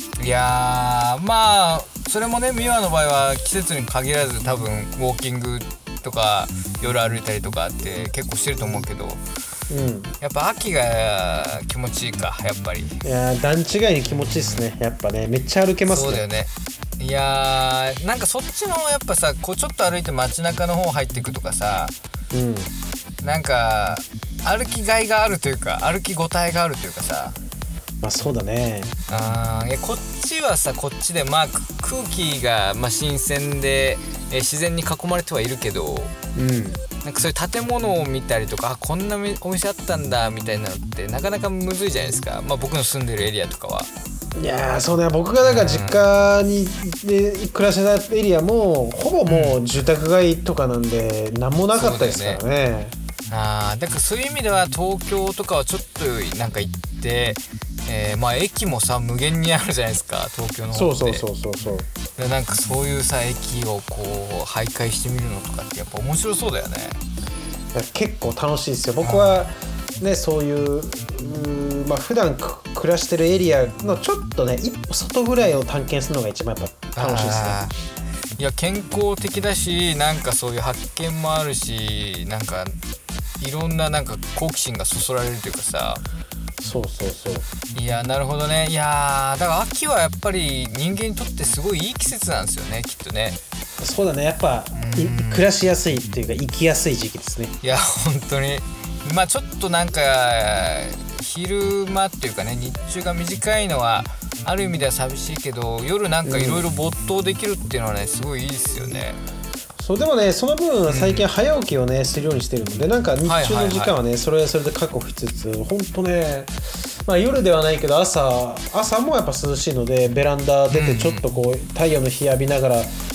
ーいやーまあそれもね美和の場合は季節に限らず多分ウォーキングとか夜歩いたりとかって結構してると思うけどうんやっぱ秋が気持ちいいかやっぱりいやー段違いに気持ちいいですねやっぱねめっちゃ歩けますそうだねよねいやーなんかそっちのやっぱさこうちょっと歩いて街中の方入っていくとかさうんなんか歩きがいがあるというか歩きごたえがあるというかさまあそうだねあーいやこっちはさこっちでまあく空気が、まあ、新鮮で、えー自然に囲まれてはいるけどうんなんかそういう建物を見たりとかあこんなみお店あったんだみたいなのってなかなかむずいじゃないですか、まあ、僕の住んでるエリアとかは。いやーそうね僕がだから実家に、で暮らしてたエリアもほぼもう住宅街とかなんで何もなかったですからねあーだからそういう意味では東京とかはちょっとなんか行って、えーまあ駅もさ無限にあるじゃないですか東京のそ方うってそうそうそうそうでなんかそういうさ駅をこう徘徊してみるのとかってやっぱ面白そうだよねいや結構楽しいですよ僕はねそういううーまあ普段く暮らしてるエリアのちょっとね一歩外ぐらいを探検するのが一番やっぱ楽しいですねあーいや健康的だしなんかそういう発見もあるしなんかいろんななんか好奇心がそそられるというかさそうそうそういやなるほどねいやーだから秋はやっぱり人間にとってすごいいい季節なんですよねきっとねそうだねやっぱいうん暮らしやすいっていうか生きやすい時期ですねいや本当にまあちょっとなんか昼間っていうかね日中が短いのはある意味では寂しいけど夜なんかいろいろ没頭できるっていうのはねすごいいいですよね。そうでもねその分最近早起きをねするようにしてるのでなんか日中の時間はねそれはそれで確保しつつほんとねまあ夜ではないけど朝朝もやっぱ涼しいのでベランダ出てちょっとこう太陽の日浴びながら